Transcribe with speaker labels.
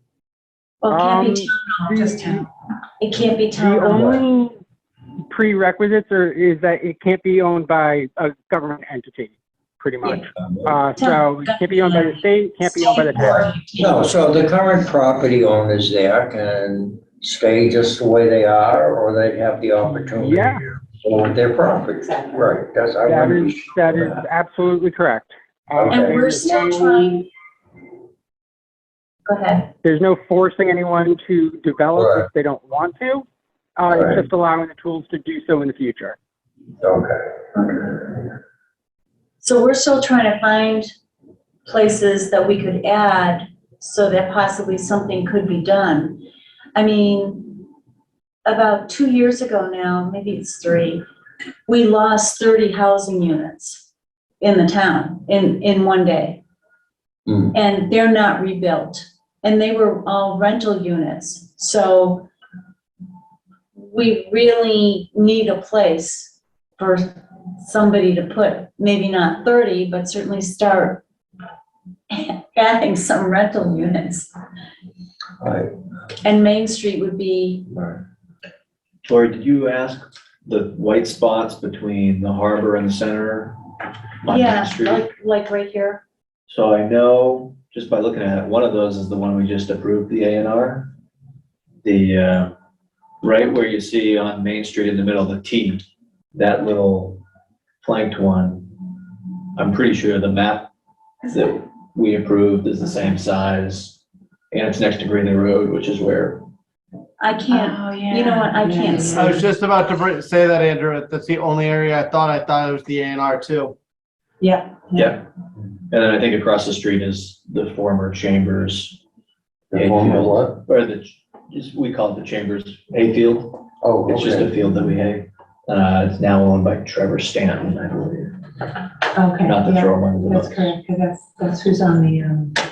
Speaker 1: Well, it can't be
Speaker 2: Um,
Speaker 1: town, just town. It can't be
Speaker 2: The
Speaker 1: town.
Speaker 2: only prerequisites are, is that it can't be owned by a government entity, pretty much. Uh, so it can't be owned by the state, can't be owned by the town.
Speaker 3: No, so the current property owners there can stay just the way they are, or they'd have the opportunity
Speaker 2: Yeah.
Speaker 3: to own their property.
Speaker 1: Exactly.
Speaker 3: Right, that's, I
Speaker 2: That
Speaker 3: want
Speaker 2: is, that is absolutely correct. Uh,
Speaker 3: Okay.
Speaker 1: And we're
Speaker 2: there's
Speaker 1: still
Speaker 2: no-
Speaker 1: trying. Go ahead.
Speaker 2: There's no forcing anyone to develop
Speaker 3: Right.
Speaker 2: if they don't want to. Uh,
Speaker 3: Right.
Speaker 2: it's just allowing the tools to do so in the future.
Speaker 3: okay.
Speaker 1: So we're still trying to find places that we could add so that possibly something could be done. I mean, about two years ago now, maybe it's three, we lost thirty housing units in the town in, in one day.
Speaker 3: Hmm.
Speaker 1: and they're not rebuilt. And they were all rental units, so we really need a place for somebody to put, maybe not thirty, but certainly start adding some rental units.
Speaker 3: Right,
Speaker 1: And Main Street would be,
Speaker 3: right.
Speaker 4: Lori, did you ask the white spots between the harbor and the center on Main
Speaker 1: yeah,
Speaker 4: Street?
Speaker 1: like, like right here.
Speaker 4: So I know, just by looking at it, one of those is the one we just approved, the A and R. The, uh, right where you see on Main Street in the middle, the T, that little flanked one. I'm pretty sure the map that we approved is the same size and it's next to Greeley Road, which is where
Speaker 1: I can't,
Speaker 5: Oh,
Speaker 1: you know what, I can't see.
Speaker 6: I was just about to br- say that, Andrew. That's the only area I thought. I thought it was the A and R too.
Speaker 5: Yeah.
Speaker 4: Yeah. And then I think across the street is the former Chambers,
Speaker 3: The former what?
Speaker 4: or the, just, we call it the Chambers Hayfield.
Speaker 3: Oh,
Speaker 4: It's just a
Speaker 3: okay.
Speaker 4: field that we hay. Uh, it's now owned by Trevor Stanton, I believe.
Speaker 5: Okay,
Speaker 4: Not to
Speaker 5: yeah,
Speaker 4: throw him under the
Speaker 5: that's
Speaker 4: bus.
Speaker 5: correct, because that's, that's who's on the, um,